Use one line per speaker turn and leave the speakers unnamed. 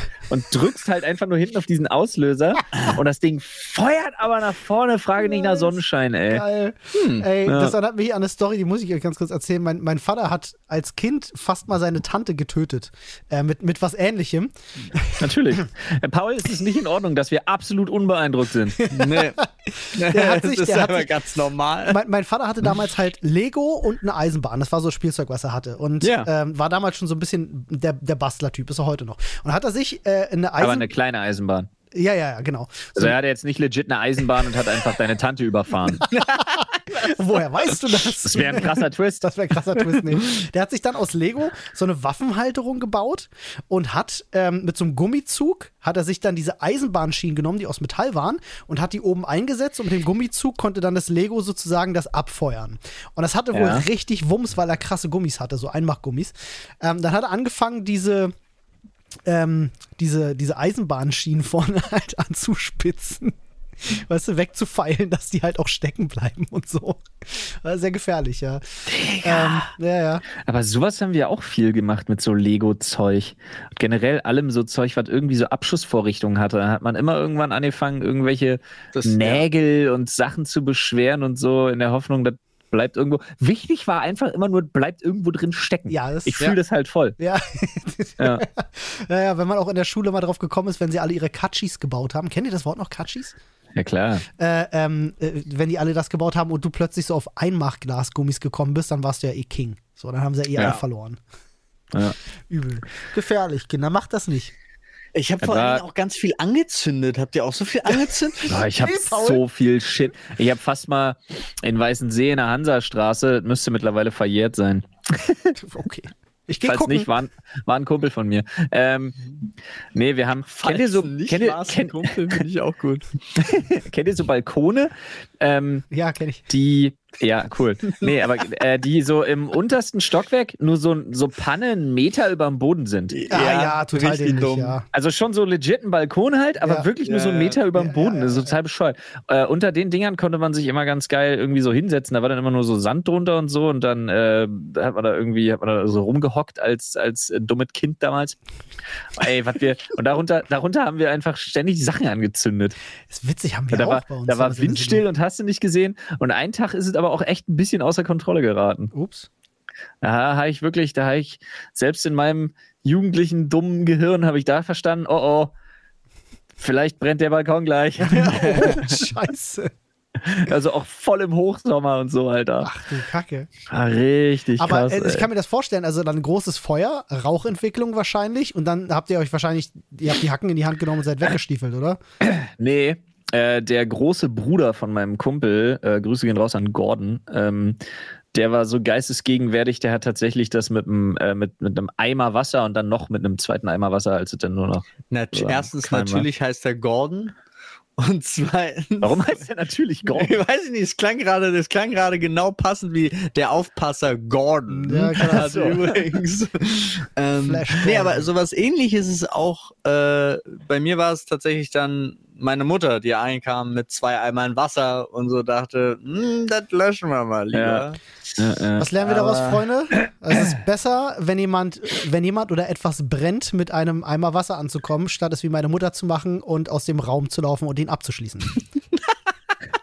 und drückst halt einfach nur hinten auf diesen Auslöser und das Ding feuert aber nach vorne, frage nicht nach Sonnenschein, ey.
Geil. Hm. Ey, ja. das erinnert mich an eine Story, die muss ich euch ganz kurz erzählen. Mein, mein Vater hat als Kind fast mal seine Tante getötet. Äh, mit, mit was ähnlichem.
Natürlich. Paul, ist es nicht in Ordnung, dass wir absolut unbeeindruckt sind.
nee. Der hat sich, das ist der aber sich, ganz normal.
Mein, mein, Vater hatte damals halt Lego und eine Eisenbahn. Das war so Spielzeug, was er hatte. Und ja. ähm, war damals schon so ein bisschen der, der Bastler-Typ, ist er heute noch. Und hat er sich äh, eine Eisenbahn.
Aber eine kleine Eisenbahn.
Ja, ja, ja, genau.
Also er hatte jetzt nicht legit eine Eisenbahn und hat einfach deine Tante überfahren.
Woher weißt du das?
Das wäre ein krasser Twist.
Das wäre ein krasser Twist, nee. Der hat sich dann aus Lego so eine Waffenhalterung gebaut und hat ähm, mit so einem Gummizug, hat er sich dann diese Eisenbahnschienen genommen, die aus Metall waren, und hat die oben eingesetzt und mit dem Gummizug konnte dann das Lego sozusagen das abfeuern. Und das hatte wohl ja. richtig Wumms, weil er krasse Gummis hatte, so Einmachgummis. Ähm, dann hat er angefangen, diese ähm, diese, diese Eisenbahnschienen vorne halt anzuspitzen. weißt du, wegzufeilen, dass die halt auch stecken bleiben und so. Sehr gefährlich, ja.
Ähm, ja, ja. Aber sowas haben wir auch viel gemacht mit so Lego-Zeug. Generell allem so Zeug, was irgendwie so Abschussvorrichtungen hatte. Da hat man immer irgendwann angefangen, irgendwelche das, Nägel ja. und Sachen zu beschweren und so in der Hoffnung, dass bleibt irgendwo. Wichtig war einfach immer nur, bleibt irgendwo drin stecken. Ja, das, ich fühle ja. das halt voll.
Ja. ja. ja. wenn man auch in der Schule mal drauf gekommen ist, wenn sie alle ihre Katschis gebaut haben. Kennt ihr das Wort noch, Katschis?
Ja, klar.
Äh, ähm, äh, wenn die alle das gebaut haben und du plötzlich so auf Einmachglasgummis gekommen bist, dann warst du ja eh King. So, dann haben sie ja eh alle verloren. Ja. Übel. Gefährlich, Kinder, macht das nicht.
Ich habe vor allem auch ganz viel angezündet. Habt ihr auch so viel angezündet?
oh, ich habe so viel Shit. Ich habe fast mal in Weißensee in der Hansastraße, müsste mittlerweile verjährt sein.
okay.
Ich gehe gucken. nicht, war ein, war ein Kumpel von mir. Ähm, nee, wir haben.
Falls kennt ihr so. Nicht kennt ihr, kennt, Kumpel, finde ich auch gut.
kennt ihr so Balkone? Ähm,
ja, kenne ich.
Die ja, cool. Nee, aber äh, die so im untersten Stockwerk nur so, so Panne einen Meter über dem Boden sind.
Ja, ja, ja total dämlich, dumm. Ja.
Also schon so legit ein Balkon halt, aber ja. wirklich nur so einen Meter über dem Boden. das ist total bescheuert. Äh, unter den Dingern konnte man sich immer ganz geil irgendwie so hinsetzen. Da war dann immer nur so Sand drunter und so und dann äh, hat man da irgendwie hat man da so rumgehockt als, als äh, dummes Kind damals. Ey, was wir, und darunter, darunter haben wir einfach ständig Sachen angezündet.
Das ist witzig, haben wir
da
auch
war, bei uns. Da war windstill und hast du nicht gesehen. Und einen Tag ist es aber auch echt ein bisschen außer Kontrolle geraten.
Ups.
Da habe ich wirklich, da habe ich selbst in meinem jugendlichen, dummen Gehirn habe ich da verstanden, oh oh, vielleicht brennt der Balkon gleich.
oh, scheiße.
Also auch voll im Hochsommer und so, Alter.
Ach du Kacke.
Ah, richtig
Aber
krass.
Äh, ich kann mir das vorstellen, also dann großes Feuer, Rauchentwicklung wahrscheinlich und dann habt ihr euch wahrscheinlich, ihr habt die Hacken in die Hand genommen und seid weggestiefelt, oder?
Nee, äh, der große Bruder von meinem Kumpel, äh, Grüße gehen raus an Gordon, ähm, der war so geistesgegenwärtig, der hat tatsächlich das mit, einem, äh, mit, mit einem Eimer Wasser und dann noch mit einem zweiten Eimer Wasser, als es dann nur noch.
Na, erstens, natürlich heißt er Gordon. Und zweitens.
Warum heißt er natürlich Gordon?
Ich weiß nicht, es klang gerade, das klang gerade genau passend wie der Aufpasser Gordon. Ja, klar. So. übrigens. ähm, nee, aber sowas ähnliches ist auch, äh, bei mir war es tatsächlich dann meine Mutter, die einkam mit zwei Eimern Wasser und so dachte, hm, das löschen wir mal lieber.
Ja. Ja, Was lernen wir daraus, Freunde? Es ist besser, wenn jemand, wenn jemand oder etwas brennt, mit einem Eimer Wasser anzukommen, statt es wie meine Mutter zu machen und aus dem Raum zu laufen und ihn abzuschließen.